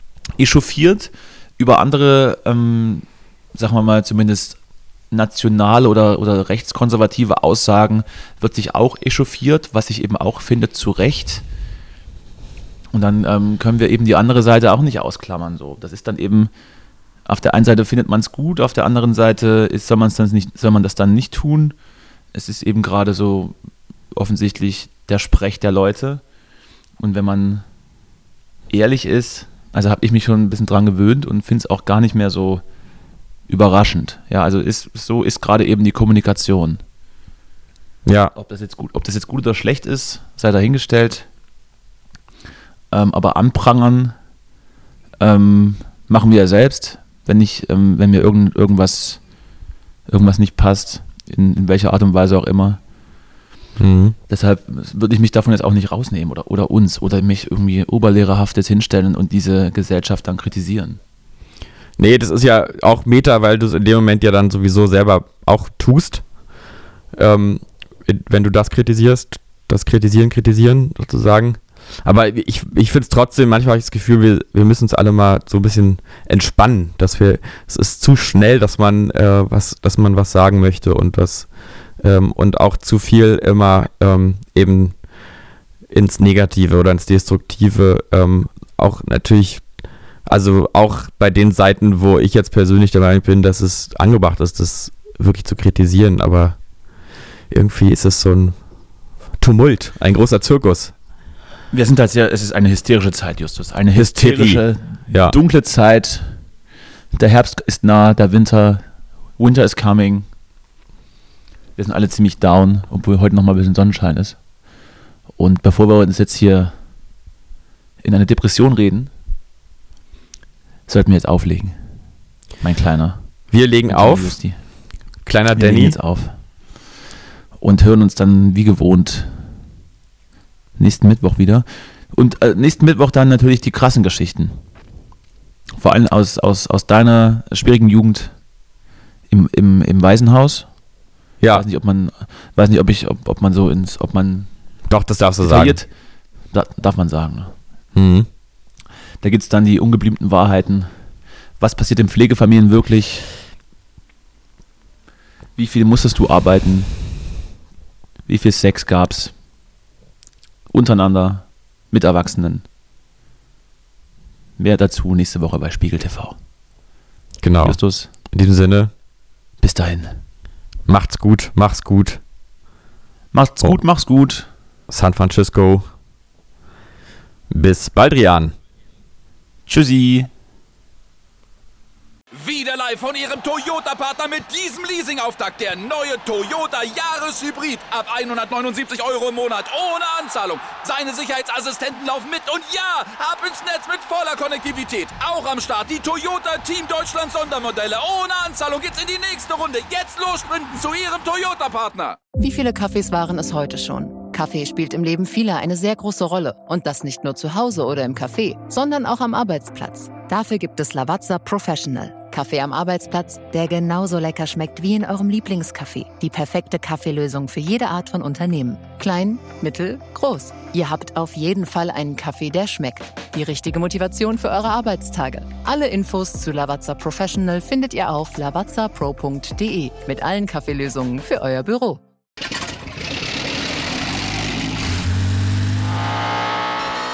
echauffiert über andere, ähm, sagen wir mal, zumindest nationale oder, oder rechtskonservative Aussagen wird sich auch echauffiert, was ich eben auch finde, zu Recht. Und dann ähm, können wir eben die andere Seite auch nicht ausklammern. So. Das ist dann eben, auf der einen Seite findet man es gut, auf der anderen Seite ist, soll, dann nicht, soll man das dann nicht tun. Es ist eben gerade so offensichtlich der Sprech der Leute. Und wenn man ehrlich ist, also habe ich mich schon ein bisschen dran gewöhnt und finde es auch gar nicht mehr so überraschend. Ja, also ist, so ist gerade eben die Kommunikation. ja, Ob das jetzt gut, ob das jetzt gut oder schlecht ist, sei dahingestellt. Ähm, aber anprangern ähm, machen wir ja selbst, wenn ich, ähm, wenn mir irgend, irgendwas, irgendwas nicht passt, in, in welcher Art und Weise auch immer. Mhm. Deshalb würde ich mich davon jetzt auch nicht rausnehmen oder, oder uns oder mich irgendwie oberlehrerhaft jetzt hinstellen und diese Gesellschaft dann kritisieren. Nee, das ist ja auch Meta, weil du es in dem Moment ja dann sowieso selber auch tust. Ähm, wenn du das kritisierst, das Kritisieren, kritisieren sozusagen. Aber ich, ich finde es trotzdem, manchmal habe ich das Gefühl, wir, wir müssen uns alle mal so ein bisschen entspannen, dass wir, es ist zu schnell, dass man äh, was, dass man was sagen möchte und das ähm, und auch zu viel immer ähm, eben ins Negative oder ins Destruktive ähm, auch natürlich also auch bei den Seiten, wo ich jetzt persönlich der Meinung bin, dass es angebracht ist, das wirklich zu kritisieren, aber irgendwie ist es so ein Tumult, ein großer Zirkus. Wir sind halt sehr, es ist eine hysterische Zeit, Justus. Eine hysterische, Ja. dunkle Zeit, der Herbst ist nah, der Winter, Winter is coming. Wir sind alle ziemlich down, obwohl heute noch mal ein bisschen Sonnenschein ist. Und bevor wir uns jetzt hier in eine Depression reden, sollten wir jetzt auflegen. Mein Kleiner. Wir legen Mein auf. Justi. Kleiner Wir legen Danny. jetzt auf. Und hören uns dann wie gewohnt nächsten Mittwoch wieder. Und äh, nächsten Mittwoch dann natürlich die krassen Geschichten. Vor allem aus, aus, aus deiner schwierigen Jugend im, im, im Waisenhaus. Ja, Weiß nicht, ob man, weiß nicht, ob ich, ob, ob man so ins, ob man doch, das darfst du sagen. da, darf man sagen. ne? Mhm. Da gibt es dann die ungebliebenen Wahrheiten. Was passiert in Pflegefamilien wirklich? Wie viel musstest du arbeiten? Wie viel Sex gab's? Untereinander, mit Erwachsenen. Mehr dazu nächste Woche bei Spiegel TV. Genau. Justus, In diesem Sinne, bis dahin. Macht's gut, mach's gut. Macht's Oh. gut, mach's gut. San Francisco. Bis bald, Rian. Tschüssi. Wieder live von Ihrem Toyota-Partner mit diesem Leasing-Auftakt. Der neue Toyota Jahreshybrid. Ab 179 Euro im Monat. Ohne Anzahlung. Seine Sicherheitsassistenten laufen mit. Und ja, ab ins Netz mit voller Konnektivität. Auch am Start die Toyota Team Deutschland Sondermodelle. Ohne Anzahlung geht's in die nächste Runde. Jetzt los sprinten zu Ihrem Toyota-Partner. Wie viele Kaffees waren es heute schon? Kaffee spielt im Leben vieler eine sehr große Rolle. Und das nicht nur zu Hause oder im Café, sondern auch am Arbeitsplatz. Dafür gibt es Lavazza Professional. Kaffee am Arbeitsplatz, der genauso lecker schmeckt wie in eurem Lieblingscafé. Die perfekte Kaffeelösung für jede Art von Unternehmen. Klein, mittel, groß. Ihr habt auf jeden Fall einen Kaffee, der schmeckt. Die richtige Motivation für eure Arbeitstage. Alle Infos zu Lavazza Professional findet ihr auf lavazzapro.de mit allen Kaffeelösungen für euer Büro.